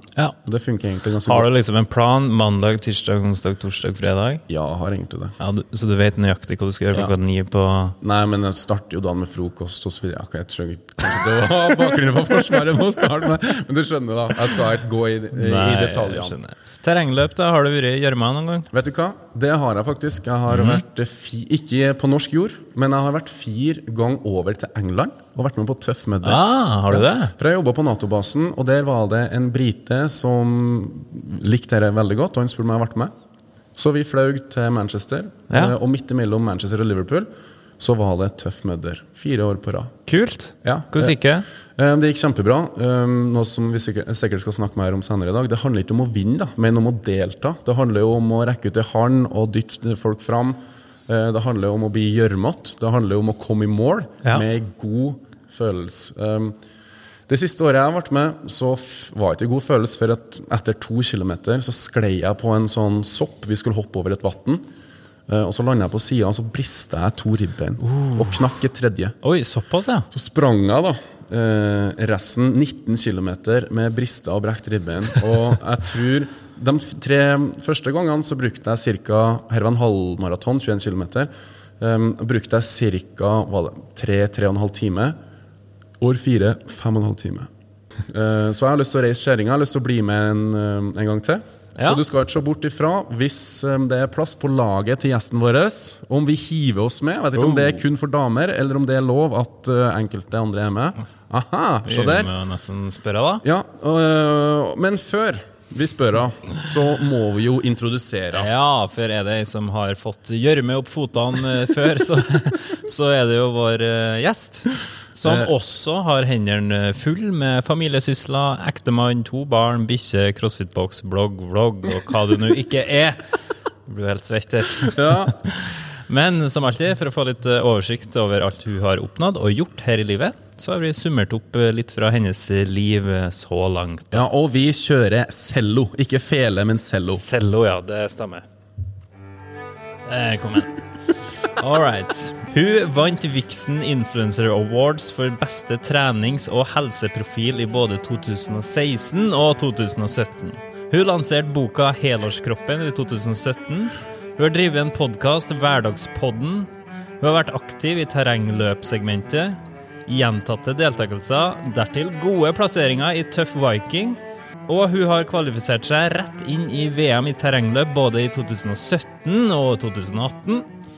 Ja. Og Det funker egentlig ganske Har godt. du liksom en plan mandag, tirsdag, onsdag, torsdag, fredag? Ja, jeg har egentlig det. Ja, du, så du vet nøyaktig hva du skal gjøre Ja. klokka ni på Nei, men jeg starter jo dagen med frokost og så videre. Ok, Jeg trenger ikke kanskje det var bakgrunnen for Forsvaret med å starte med, men du skjønner, da. Jeg skal ikke gå i, i, Nei, i jeg detaljene. skjønner. Terrengløp, da? Har du vært i gjørma noen gang? Vet du hva? Det har jeg faktisk. Jeg Mhm. har vært fi, Ikke på norsk jord, men jeg har vært fire ganger over til England og vært med på Tøff Mudder. Ah, har du det? For jeg jobba på Nato-basen, og der var det en brite som likte dette veldig godt, og han spurte om jeg har vært med. Så vi fløy til Manchester, Ja. eh, og midt imellom Manchester og Liverpool så var det Tøff Mudder. Fire år på rad. Kult. Ja. Hvordan gikk det? Eh, Det gikk kjempebra. eh, Noe som vi sikkert, sikkert skal snakke mer om senere i dag. Det handler ikke om å vinne, da, men om å delta. Det handler jo om å rekke ut en hånd og dytte folk fram. Eh, Det handler om å bli gjørmete. Det handler om å komme i mål Ja. med en god følelse. Um, Det siste året jeg ble med, så f- var det ikke en god følelse, for at etter to kilometer så sklei jeg på en sånn sopp. Vi skulle hoppe over et vann. eh, Og så landa jeg på sida, og så brista jeg to ribbein. Og knakk et tredje. Oi, såpass, ja. Så sprang jeg da eh, resten 19 km med brista og brekt ribbein. Og jeg tror De f- tre første gangene så brukte jeg ca. Her var en halvmaraton, 21 km. Um, brukte jeg ca. 3-3,5 timer. År 4, 5,5 timer. Eh, så jeg har lyst til å reise kjerringa. Jeg har lyst til å bli med en, eh, en gang til. Ja. Så du skal ikke se bort ifra hvis eh, det er plass på laget til gjesten vår, om vi hiver oss med. Jeg vet ikke om det er kun for damer, eller om det er lov at eh, enkelte andre er med. Aha, se Vi der. må nesten spørre, da. Ja, øh, men før vi spør henne, så må vi jo introdusere henne. Ja, for er det ei som har fått gjørme opp fotene eh, før, så, så er det jo vår eh, gjest. Som Eh. også har hendene full med familiesysler, ektemann, to barn, bikkje, crossfitboks, blogg, vlogg og hva det nå ikke er. Jeg blir jo helt svett her. Ja. Men som alltid, for å få litt eh, oversikt over alt hun har oppnådd og gjort her i livet, så har vi summert opp eh, litt fra hennes liv eh, så langt. ja, og vi kjører cello. Ikke fele, men cello. Cello, ja. Det stemmer. Der Eh, kom den. All right. Hun vant Vixen Influencer Awards for beste trenings- og helseprofil i både 2016 og 2017. Hun lanserte boka Helårskroppen i 2017. Hun har drevet en podkast, Hverdagspodden. Hun har vært aktiv i terrengløpsegmentet. Gjentatte deltakelser, dertil gode plasseringer i Tøff Viking. Og hun har kvalifisert seg rett inn i VM i terrengløp både i 2017 og 2018.